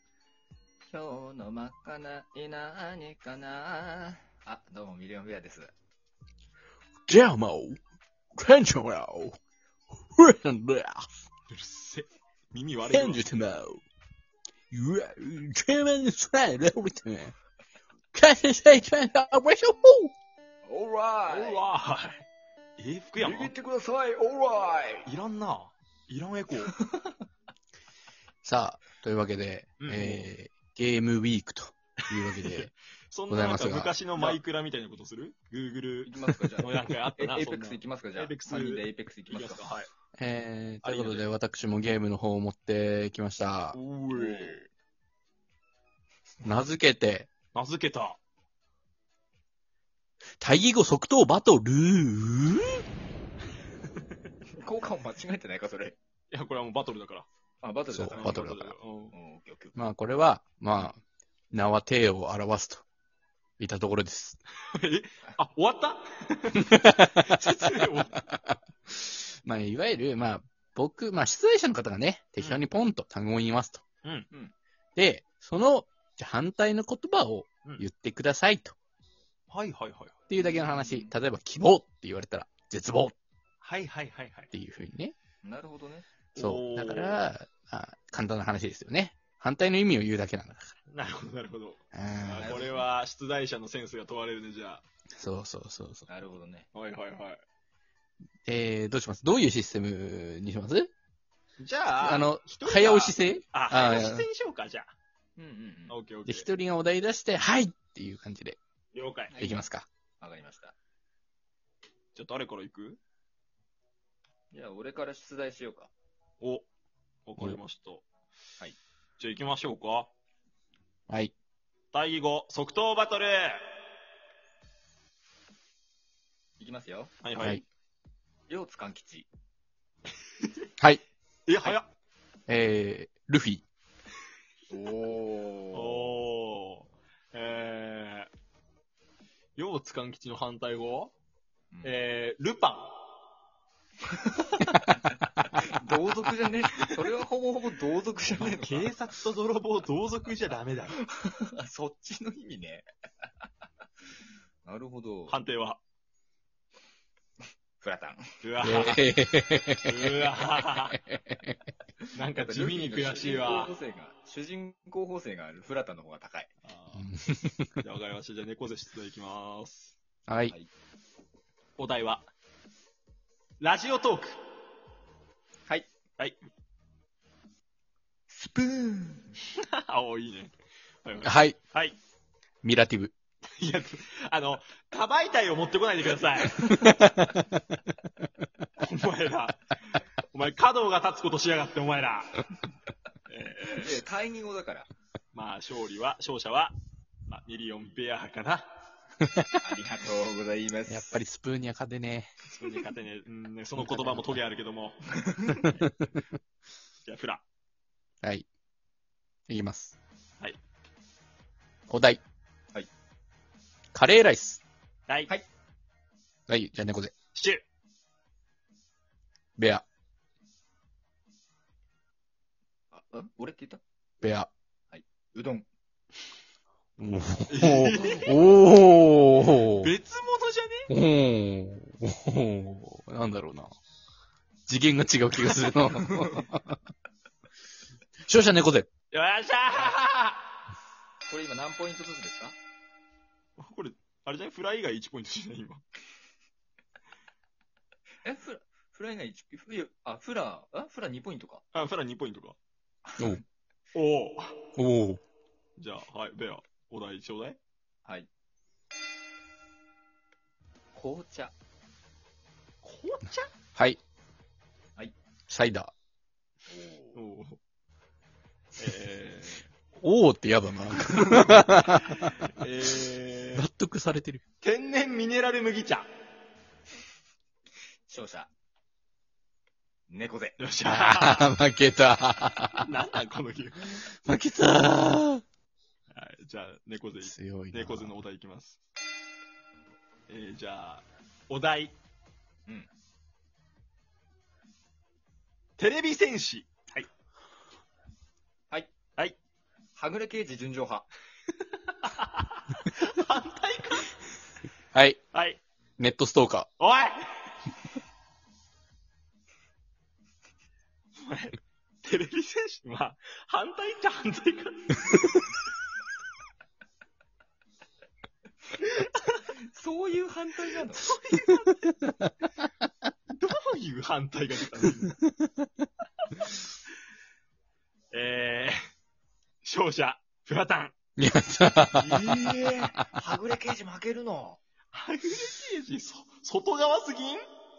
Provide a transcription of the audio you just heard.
今日のまかないなにかなあ、どうも、ミリオンベアです。ジャマオ、船長ラオ、フレンダうるせえ。耳ー、悪い天わ。寿様を、ゆえ、チームにスライドルテン、カシセイチェンダーブレションオーおライわーい。え福山ビビってください、オーライいらんな。いらんエコー。さあ、というわけで、うんえー、ゲームウィークというわ けで、そんごなざいなんますかが昔のマイクラみたいなことする ?Google 行きますか、じゃのなんかあっあ。たえな。エイそペんックなス行きますか、じゃあ。 Apex 3人でエイペックス行きいまきすますか。か。はい。えー、あとりいがうとうことで私もゲームの方を持ってきました。おおーーい。名付けて、名付けた。対義語即答バトル効果音間違えてないか、それ。いや、これはもうバトルだから。あ、バトルだったそうバトルだからうんうんオッケーオッケーまあこれは、まあ、名は手を表すと、いったところです。えあ、終わ った説明終わったまあ、いわゆる、まあ、僕、まあ、出題者の方がね、適当にポンと単語を言いますと。うんうんで、その、じゃあ反対の言葉を言ってくださいと。はいはいはい。っていうだけの話。例えば、希望って言われたら、絶望っはいはいはいはい。ていうふうにね。なるほどね。そおーう。だから、まあ、簡単な話ですよね。反対の意味を言うだけなんだかなるほどなるほど。ら。うんあこれは出題者のセンスが問われるね、じゃそうそうそうそなるほどね。あ。はいはいはい。う。えー、どうしますどういうシステムにしますじゃあ、あの一人が早押し。制あ、早押し制にしようか、じゃうんうんあ。うん。オッケーオッケで、ー。一人がお題出して、はいっていう感じで、了解。いきますか。わかりました。じゃあ誰から行くじゃあ、俺から出題しようか。お、わかりました。はい。じゃあ行きましょうか。はい。対義語、即答バトルはいきますよ。いははいい。。両津勘吉。はい。え、早っえー、ルフィ。おおお。ー。えー、ようつかん吉の反対語うんえー、ルパ同族じゃね それはほぼほぼ同族じゃねン。えの 警察と泥棒同族じゃダメだろ。か そっちの意味ね。なるほど。判定は。フラタン。うわぁ。うわぁ。なんか地味に悔しいわ。主人公補正が、主人公補正があるフラタンの方が高い。あーじゃあわかりました。じゃあ猫背出題いきます。はい。お題は、ラジオトーク。 はい。はい。スプーン。あ、おいいね。はいはい。はい。はい。ミラティブ。いや、あの、かばいたいを持ってこないでくだ さい。お前ら。お前、角が立つことしやがって、お前ら。えーえ、対義語だから。まあ、勝利は、勝者は、まあ、ミリオンベアかな。ありがとうございます。やっぱりスプーンには勝てねそれで勝てね、うんね、その言葉もトゲあるけど も。じゃあ、フラ。え。はい。いきます。はい。お題。はい。カレーライス。はいはい。はい。じゃあ猫背。シチュー。ベア、あん俺って言ったベア。うどん。おー。おー。別物じゃねおー。おー。なんだろうな。次元が違う気がするな。勝者猫背。よっしゃこれ今何ポイントずつですかーこれ、あれじゃないフラ以外1ポイントじゃない今。え、フラ、フラ以外一いやあ、フラ、あ、フラ2ポイントか。あ、フラ2ポイントか。おー。おお。おー。じゃあ、はい、ベア、お題ちょうだい。はい。紅茶。紅茶はい。はい。サイダー。お お。えおーってやだな。ー、え納ー、得されてる。天然ミネラル麦茶。勝者。猫背。よっしゃああ、負けた。ー。 なんなん、このゲーム。負けた。はい、じゃあ、猫背、強いな。猫背のお題いきます。えー、じゃあ、お題。うん。テレビ戦士。はぐれ刑事純情派。 反対かはい。はい。ネットストーカおいお前、テレビ選手、まあ、反対っちゃ反対か。そういう反対なのどういう反対が出たのえー、勝者、プラタン。ー。いや、さ、ええはぐれ刑事負けるの。ハグレ刑事、そ、外側すぎん